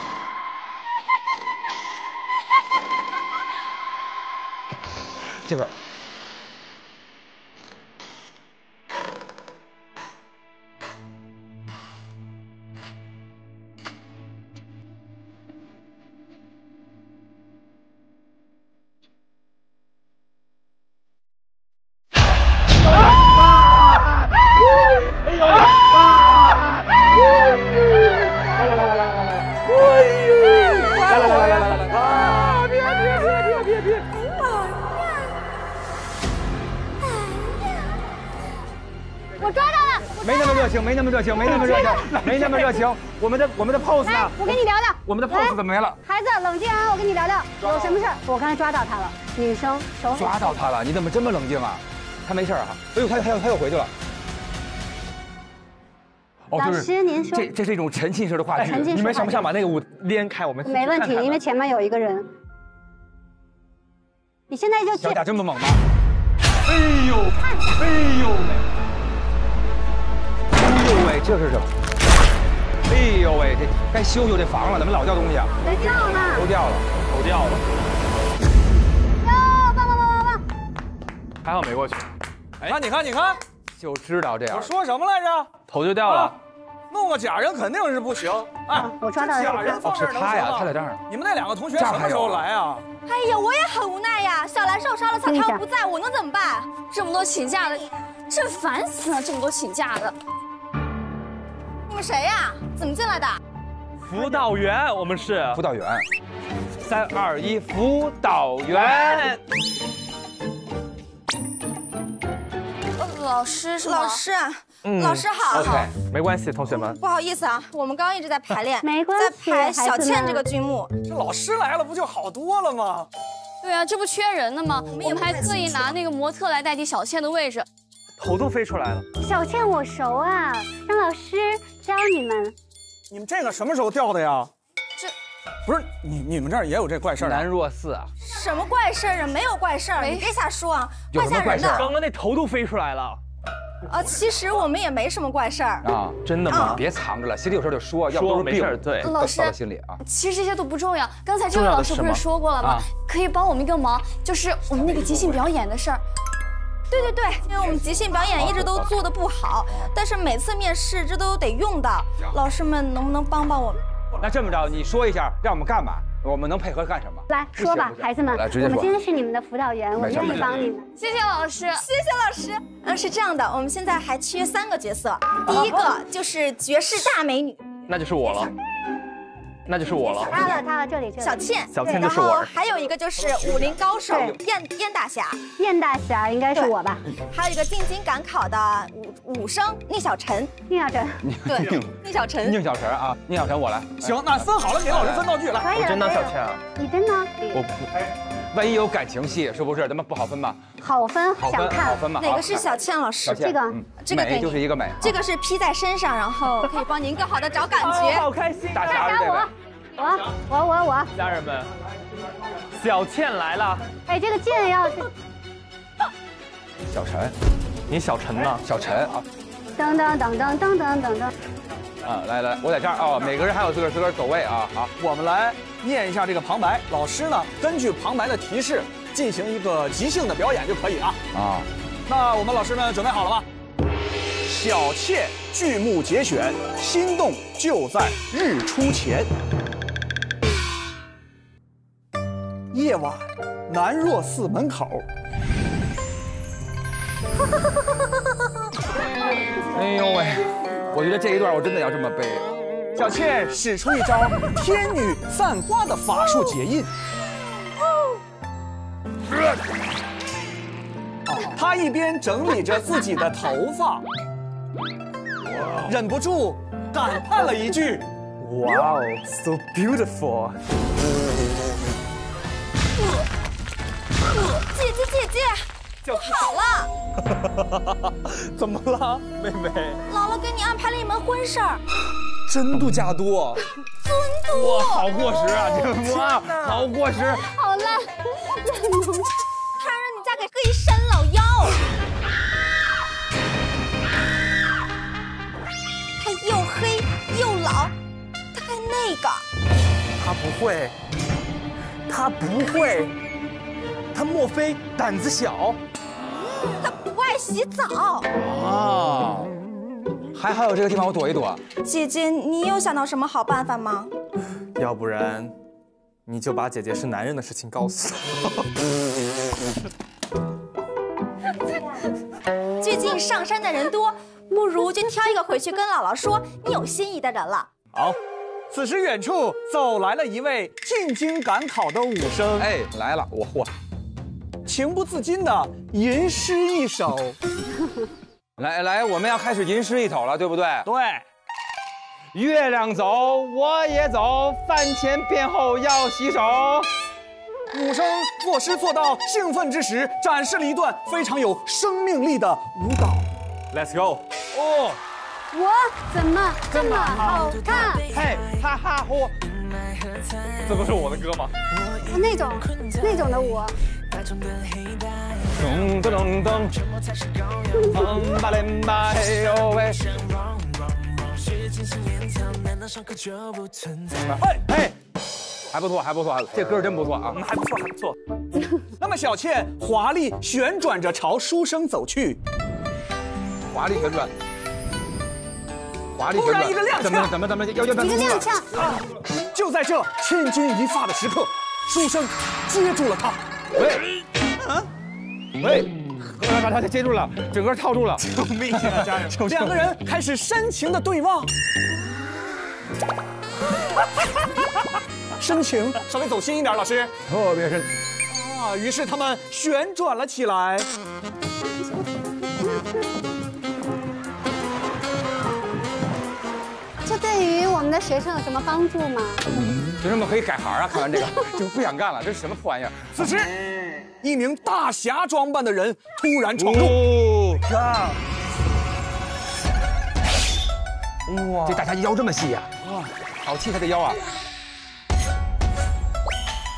这我们的我们的 pose 来呢？，我跟你聊聊。我们的 pose 怎么没了？孩子，冷静啊！我跟你聊聊，有什么事儿？我刚才抓到他了，女生手抓到他了，你怎么这么冷静啊？他没事儿啊？哎呦，他他又他又回去了。哦，老师您说这这是一种沉浸式的话剧。沉浸式你们想不想把那个舞连开？我们没问题，因为前面有一个人。你现在就去小贾这么猛吗？哎呦，哎呦喂，哎呦喂，这是什么？哎呦喂，这该修修这房了，怎么老掉东西啊？没掉呢，都掉了，都掉了，哟，棒棒棒棒棒！还好没过去，哎看，你看，你看，就知道这样我。说什么来着？头就掉了啊。弄个假人肯定是不行。哎，我抓到了这假人放这儿能哦是他呀他在这儿呢你们那两个同学什么时候来啊？哎呀，我也很无奈呀。小兰受伤了，草他又不在，我能怎么办？这么多请假的，真烦死了！这么多请假的，你们谁呀？怎么进来的？辅导员，我们是辅导员。三二一，辅导员。呃老师是吗？老师，嗯老师好。OK，没关系，同学们。不好意思啊，我们刚刚一直在排练，没关系在排小倩这个剧目。这老师来了不就好多了吗？对啊，这不缺人呢吗？我们还特意拿那个模特来代替小倩的位置。头都飞出来了。小倩我熟啊，让老师教你们。你们这个什么时候掉的呀？这不是你你们这儿也有这怪事儿啊？南若寺啊，什么怪事儿啊？没有怪事儿，你别瞎说啊，怪吓人的。刚刚那头都飞出来了。啊，其实我们也没什么怪事儿。啊，真的吗？别藏着了，心里有事就说，要不都是病没事。对老师到心里啊。其实这些都不重要。刚才这位老师不是说过了吗啊？可以帮我们一个忙，就是我们那个即兴表演的事儿。对对对，因为我们即兴表演一直都做的不好，但是每次面试这都得用到。老师们能不能帮帮我们？那这么着，你说一下，让我们干嘛？我们能配合干什么？来说吧，孩子们，我们今天是你们的辅导员，我们愿意帮你们。谢谢老师，谢谢老师。嗯，是这样的，我们现在还缺三个角色，第一个就是绝世大美女那就是我了，那就是我了。他了，他了，这里这里。小倩，小倩然就是我还有一个就是武林高手燕燕大侠，燕大侠应该是我吧？还有一个进京赶考的武武生宁小晨。宁小晨，对，宁小晨。宁小晨啊，宁小晨，我来。行，那分好了，给老师分道具来。我真当小倩啊。你真的我不，万一有感情戏，是不是？咱们不好分吧？好分，好分，想看好分吧。哪个是小倩老师这个嗯这个美就是一个美。这个是披在身上，然后可以帮您更好的找感觉。好开心！大大侠我我我我我，家人们，小倩来了。哎，这个剑要是小陈，你小陈呢？小陈啊噔噔噔噔噔噔噔噔，啊，来来，我在这儿啊，每个人还有自个儿自个儿走位啊。好，我们来念一下这个旁白，老师呢根据旁白的提示进行一个即兴的表演就可以啊。啊，那我们老师们准备好了吗？小妾剧目节选，心动就在日出前。夜晚，南若寺门口，哎呦喂，我觉得这一段我真的要这么背。小倩使出一招天女散花的法术结印。她一边整理着自己的头发，忍不住感叹了一句哇哦，so beautiful！姐，不好了，：“ 怎么了，妹妹？姥姥给你安排了一门婚事儿，真度假多。尊嘟。哇，好过时啊，这哇，好过时。好烂，他让你嫁给个一山老妖。他又黑又老，他还那个。他不会，他不会，他莫非胆子小？他不爱洗澡。啊，还好有这个地方我躲一躲。姐姐，你有想到什么好办法吗？要不然，你就把姐姐是男人的事情告诉我。最近上山的人多，不如就挑一个回去跟姥姥说你有心仪的人了。好，此时远处走来了一位进京赶考的武生，哎，来了，我嚯，情不自禁的吟诗一首。来来，我们要开始吟诗一首了，对不对？对，月亮走，我也走，饭前便后要洗手。武生作诗做到兴奋之时，展示了一段非常有生命力的舞蹈。Let's go！哦，我怎么这么好看？嘿，哈哈呼，这不是我的歌吗？那种那种的我。咚咚咚咚，梆吧连吧嘿呦喂。哎哎，还不错，还不错，这歌真不错啊，还不错，还不错。那么小倩华丽旋转着朝书生走去，华丽旋转，华丽旋突，然一个踉跄，怎么怎么怎么要要一个踉跄啊！就在这千钧一发的时刻，书生接住了他。喂，啊，喂，他他他接住了，整个套住了，救命啊！家人，两个人开始深情的对望。深情，稍微走心一点，老师。特别深。啊，于是他们旋转了起来。学生有什么帮助吗？学生们可以改行啊！看完这个 就不想干了，这是什么破玩意儿？此时，一名大侠装扮的人突然闯入。呀！哇，这大侠腰这么细呀！哇，好细他的腰啊！